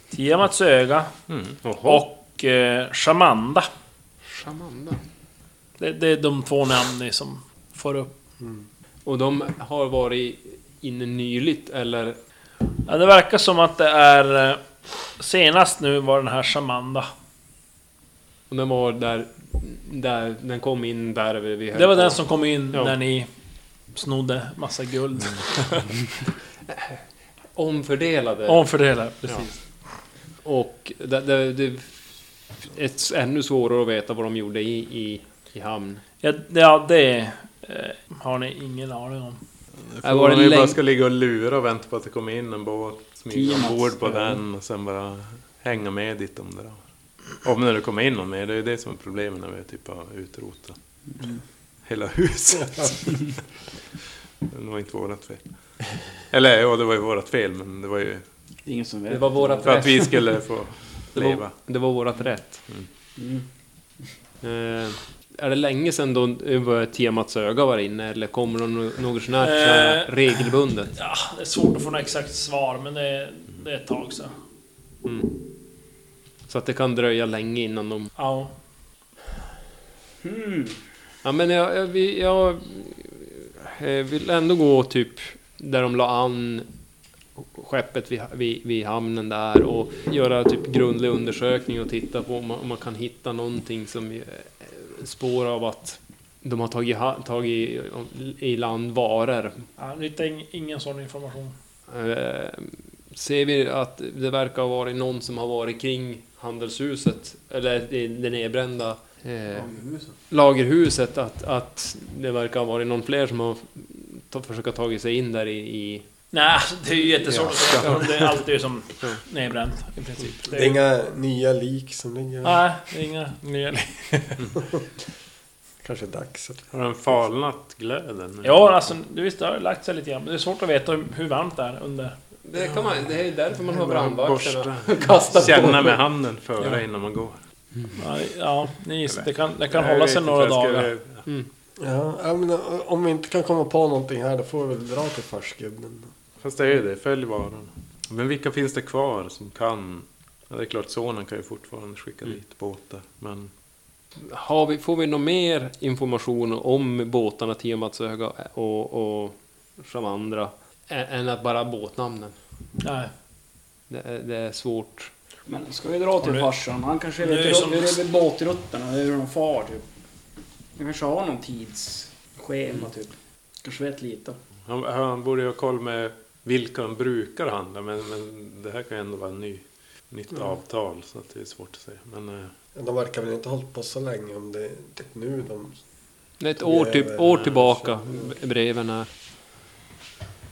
Tiamats öga och eh, Shamanda. Shamanda. Det, det är de två namnen som får upp. Och de har varit inne nyligt, eller? Ja, det verkar som att det är... eh, Senast nu var den här Shamanda. Och den var där... Där... Den kom in där vi... vi höll Det var på. den som kom in Ja. när ni snodde massa guld. Omfördelade. Omfördelade, precis. Och det, det, det är ännu svårare att veta vad de gjorde i, i, i hamn. Ja, det- ja det eh, har ni ingen aning om. Äh, Var var det det vi bara länge- ska ligga och lura och vänta på att det kommer in en båt. Smyga Tiamats, ombord på ja. den och sen bara hänga med dit om det där. Om när det kommer in någon mer. Det är ju det som är problemet när vi typ har utrotat hela huset. det var inte vårat fel. Eller ja, det var ju vårat fel men det var ju Ingen som vet. Det var vårat för att rätt. vi skulle få Det var, leva. det var vårat rätt. Mm. Eh, är det länge sedan då eh, var Tiamats öga var inne eller kommer de no- något sån här, så här Eh. regelbundet? Ja, det är svårt att få något exakt svar, men det är, det är ett tag sedan. Så att det kan dröja länge innan de... Ja. Hmm. Ja men jag, jag, vi- jag eh, vill ändå gå typ där de la an skeppet vid, vid, vid hamnen där och göra typ grundlig undersökning och titta på om man, om man kan hitta någonting som eh, spår av att de har tagit, ha- tagit i land varor. ja ni hittar ing- ingen sån information. Eh, Ser vi att det verkar ha varit någon som har varit kring handelshuset, eller det, det nedbrända eh, lagerhuset, att, att det verkar ha varit någon fler som har ta, försökt tagit sig in där i... i Nej, alltså, det är ju jättesvårt att säga. Det är alltid som nedbränt i princip. Det är inga nya lik som ligger. Nej, det är inga nya Kanske dags att... Har den falnat glöden? nu? Ja, alltså du visst, det har lagt sig lite grann. Men det är svårt att veta hur- hur varmt det är under. det, kan man, det är därför man har Borsta. brandvakterna. Kasta på. Känna med handen före innan man går. Ja, det- Ja, ni, gissar. det kan, det kan Jag hålla vet sig inte, några jag ska- dagar. Ja, ja, men om vi inte kan komma på någonting här då får vi väl dra till farsgubben. Fast det är ju det, följ varan. Men vilka finns det kvar som kan? Ja, det är klart, sonen kan ju fortfarande skicka Mm. dit båtar. Men Har vi, får vi någon mer information om båtarna Tiamats öga och, och Shamandra ä- än att bara båtnamnen? Nej. Det är, det är svårt. Men ska vi dra till du- farsan? Han kanske Det är vet som- som... hur det är med båtrutterna, hur de far typ. Vi kanske har någon tidsschema typ. Kanske vet lite. han, han borde ju ha koll med vilka han brukar handla. Men, men det här kan ju ändå vara en ny, nytt Mm. avtal så att det är svårt att säga. Men eh, De verkar väl inte ha hållit på så länge om det är typ nu de... Det är ett år, typ, år tillbaka breven är.